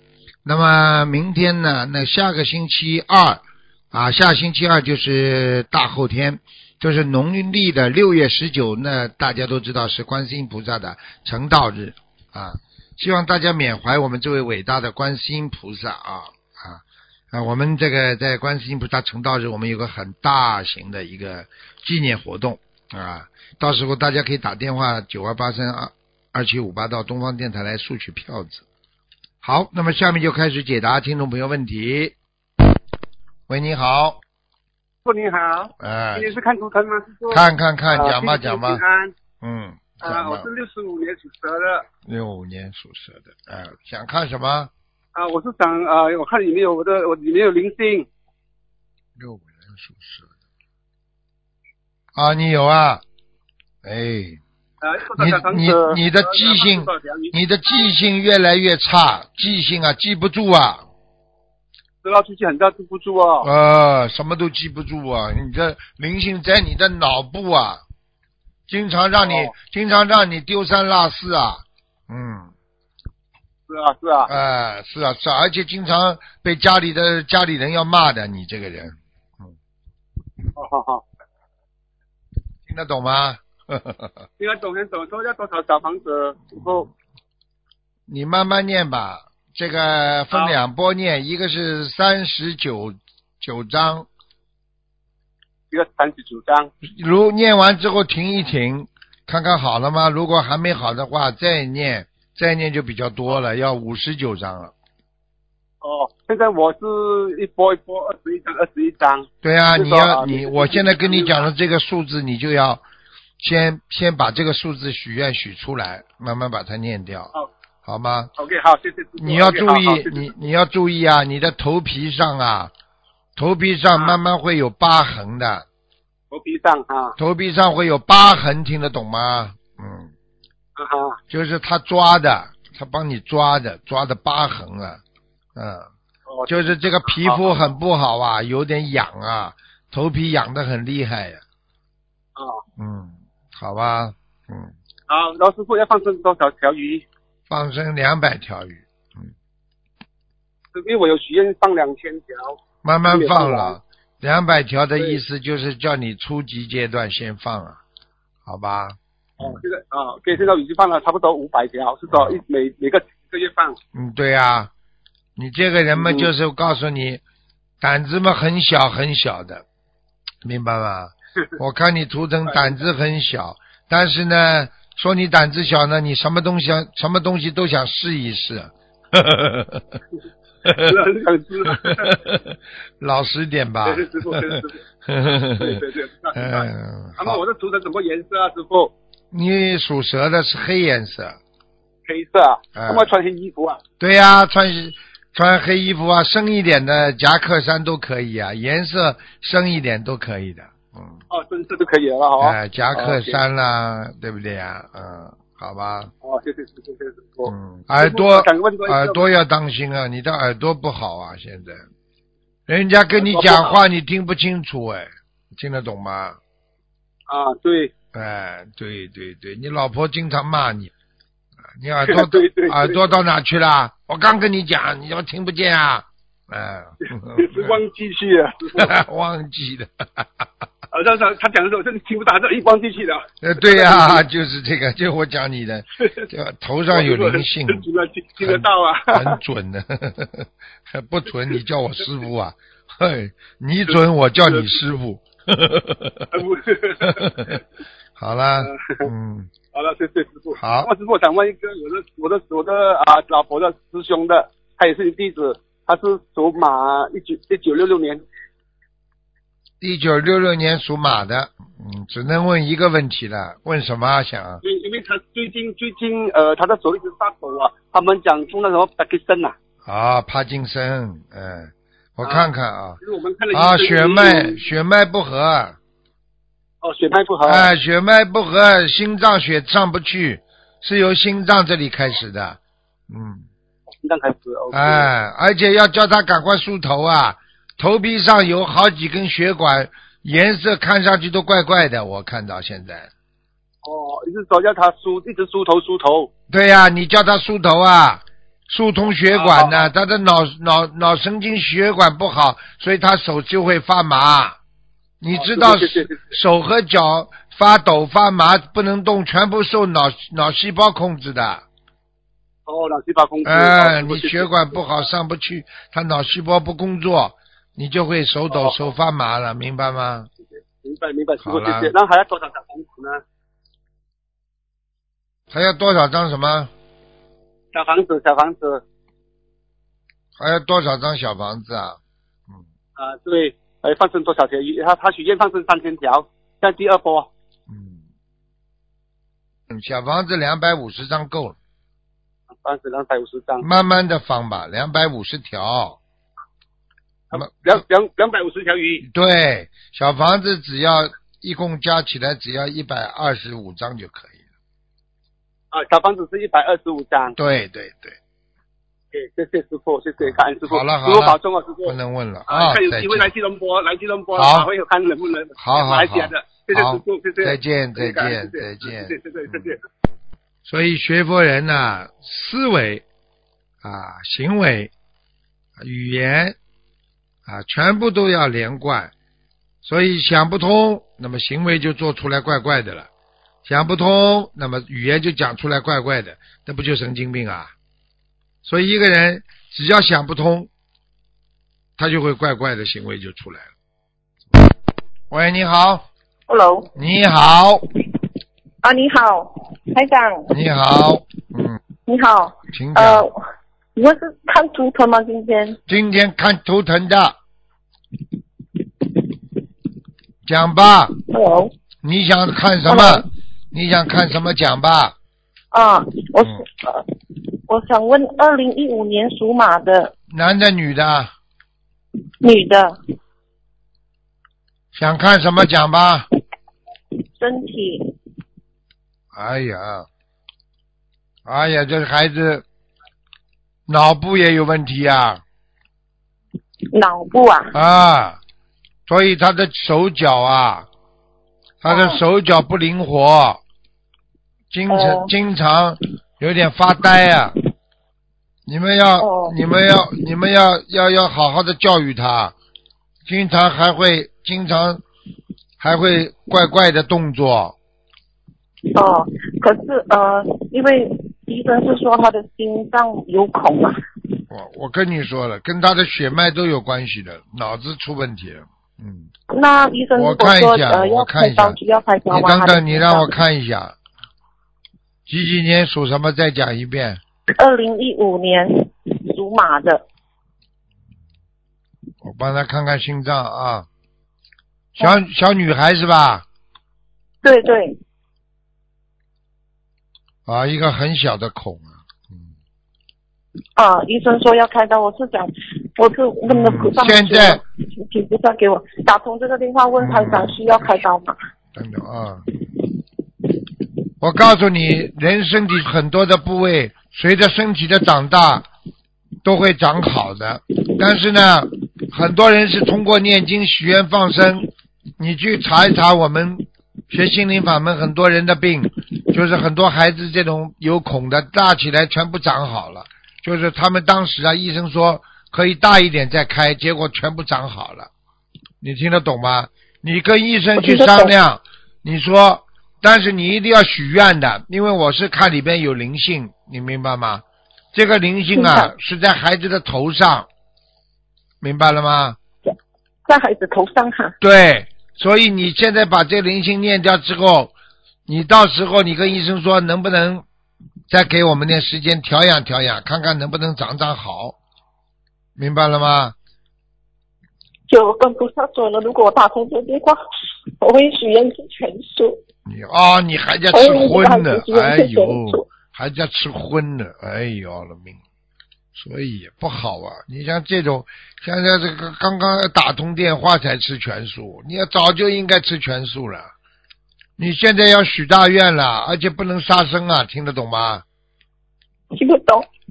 那么明天呢？那下个星期二啊，下星期二就是大后天，就是农历的六月十九。那大家都知道是观世音菩萨的成道日啊，希望大家缅怀我们这位伟大的观世音菩萨啊啊。啊，我们这个在观世音菩萨成道日，我们有个很大型的一个纪念活动啊，到时候大家可以打电话九二八三二二七五八到东方电台来索取票子。好，那么下面就开始解答听众朋友问题。喂，你好，傅你好，哎、今天是看图腾吗？是说看看看，呃讲吧弟子讲吧平，安嗯，啊，讲我吧是。六十五年属蛇的六五年属蛇的，哎、想看什么？啊，我是想啊，我看里面有我的，我里面有灵性六五年属蛇的，啊，你有啊，哎。啊，你你你的记性你的记性越来越差，记性啊记不住啊，知道出去很大记不住哦，呃，什么都记不住啊，你这灵性在你的脑部啊，经常让你、哦经常让你丢三落四啊，嗯，是啊是啊，哎、是啊是啊，而且经常被家里的家里人要骂的，你这个人好哦好好，听得懂吗？应该懂很懂，说要多少小房子，以后你慢慢念吧，这个分好两波念，一个是三十九九章，一个三十九张，如念完之后停一停，看看好了吗？如果还没好的话，再念，再念就比较多了，要五十九章了。哦，现在我是一波一波二十一张二十一张，对啊，是你的要啊你，你我现在跟你讲的这个数字，你就要先先把这个数字许愿许出来，慢慢把它念掉好，好吗？ OK 好，谢谢师傅你要 OK，注好好谢意谢，你你要注意啊，你的头皮上啊，头皮上啊慢慢会有疤痕的，头皮上哈头皮上会有疤痕，听得懂吗？嗯。啊哈，就是他抓的，他帮你抓的，抓的疤痕啊，嗯，哦就是这个皮肤很不好啊，有点痒啊，头皮痒的很厉害呀、哦，嗯，好吧，嗯，好，啊老师傅要放生多少条鱼？放生两百条鱼，因为我有许愿放两千条，慢慢放也不了难，两百条的意思就是叫你初级阶段先放啊，好吧，哦，现在啊，对，现在已经放了差不多五百条，是哦说一每每个一个月 放，嗯，对啊，你这个人嘛，嗯就是告诉你，胆子嘛很小很小的，明白吗？我看你图腾胆子很小，但是呢，说你胆子小呢，你什么东西啊什么东西都想试一试。 是很想吃。老实点吧对，。对，师傅，对 师傅，对对对，知道知道。啊嗯，那么好我，的图腾什么颜色啊，师傅？你属蛇的是黑颜色，黑色啊。哎那么穿黑衣服啊？对呀、穿穿黑衣服啊，深一点的夹克衫都可以啊，颜色深一点都可以的。嗯。哦，深色就可以了哦。哎、夹克哦，OK 衫啦，对不对呀、嗯，好吧。哦，谢谢师傅，谢哦谢师傅。嗯，哎耳朵我想问多一个耳朵要当心啊，你的耳朵不好啊，现在人家跟你耳朵不好讲话你听不清楚，哎，听得懂吗？啊，对，哎，对对对，你老婆经常骂你，啊你耳朵 对对对耳朵到哪去了？我刚跟你讲，你怎么听不见啊？ 哎，时光机器啊，师 傅忘记了。好像他他讲的时候，我真的听不到，这一光机 器的。呃，对呀、 就是这个，就我讲你的，就头上有灵 性。听得听得到啊。 很准的， 不准你叫我师傅啊，嘿，你准我叫你师傅。 好 啦，嗯，好了，谢谢师傅。好那么师傅，我想问一个，我的我的我的啊老婆的师兄的，他也是你弟子，他是属马，一九一九六六年。一九六六年属马的，嗯，只能问一个问题了，问什么啊想？因因为他最近最近呃他的手一直发抖啊，他们讲中那什么 p a k i s t 啊，啊，帕金森，嗯，我看看啊，就是我们看了啊，医生血脉血脉不和，哦血脉不好，哎，血脉不和，心脏血上不去，是由心脏这里开始的，嗯。心脏开始 OK，、哎，而且要叫他赶快梳头啊，头皮上有好几根血管颜色看上去都怪怪的，我看到现在。哦，一直说叫他梳，一直梳头梳头。对呀、你叫他梳头啊，疏通血管呢、他的脑脑脑神经血管不好，所以他手就会发麻。你知道哦对对对对对手和脚发抖发麻不能动，全部受脑脑细胞控制的。哦，脑细胞控制。哎、哦你血管不好上不去，他脑细胞不工作，你就会手抖、哦手发麻了，明白吗？明白明白，师傅好谢了谢。那还要多少张房子呢？还要多少张什么？小房子，小房子，还要多少张小房子啊？啊、对，呃，放生多少条鱼？他他许愿放生三千条，在第二波。嗯，嗯小房子两百五十张够了，三十两百五十张，慢慢的放吧，两百五十条。那么两两两百五十条鱼，对，小房子只要一共加起来只要一百二十五张就可以了。啊，小房子是一百二十五张。对对对，对，谢谢师傅，谢谢感恩师傅。好了好师傅了保重啊，师傅不。能问了啊，啊！看有再机会来见，吉隆坡，来吉隆坡，好还会看能不能好好马来西亚的。谢谢师傅，谢谢。再见再感恩见再谢谢见谢谢谢谢谢谢。所以学佛人呐、思维啊、行为、啊语言啊，全部都要连贯。所以想不通，那么行为就做出来怪怪的了；想不通，那么语言就讲出来怪怪的，那不就神经病啊？所以一个人只要想不通，他就会怪怪的行为就出来了。喂，你好， Hello，你好，啊，你好，台长，你好，嗯，你好，请讲。呃，你们是看图腾吗？今天今天看图腾的，讲吧， ，Hello，你想看什么好？你想看什么讲吧？啊，我是嗯、呃，我想问，二零一五年属马的男的啊女的，女的想看什么讲吧？身体，哎呀，哎呀，这孩子脑部也有问题啊呀、脑部啊，啊！所以他的手脚啊，他的哦手脚不灵活，经常、哦经常有点发呆啊。你们要，哦你们要，你们要要要好好的教育他，经常还会经常还会怪怪的动作，哦，可是呃，因为医生是说他的心脏有孔啊，我我跟你说了，跟他的血脉都有关系的，脑子出问题了。嗯，那医生我如果看一说下呃我要看一开下刀需要开刀你吗？等他的等，你心让脏我看一下，几几年属什么？再讲一遍。二零一五年属马的，我帮他看看心脏啊。小小女孩是吧？对对，啊，一个很小的孔啊。啊，医生说要开刀，我是想，我是问了嗯上现在嗯请菩萨给我打通这个电话，问台长需要开刀吗？等等啊！我告诉你，人身体很多的部位随着身体的长大都会长好的，但是呢，很多人是通过念经、许愿、放生。你去查一查，我们学心灵法门很多人的病，就是很多孩子这种有孔的大起来全部长好了，就是他们当时啊，医生说可以大一点再开，结果全部长好了。你听得懂吗？你跟医生去商量，你说，但是你一定要许愿的，因为我是看里边有灵性，你明白吗？这个灵性明啊是在孩子的头上，明白了吗？在孩子头上哈，对，所以你现在把这灵性念掉之后，你到时候你跟医生说能不能再给我们点时间调养调养，看看能不能长长好，明白了吗？就跟菩萨说了，如果我打通这个电话，我会许愿是全数，你哦，你还在我吃会为荤呢孩子，许愿哎是全呦数。，还在吃荤呢，哎呦了命！所以也不好啊。你像这种，现在这个刚刚打通电话才吃全素，你要早就应该吃全素了。你现在要许大愿了，而且不能杀生啊，听得懂吗？听不懂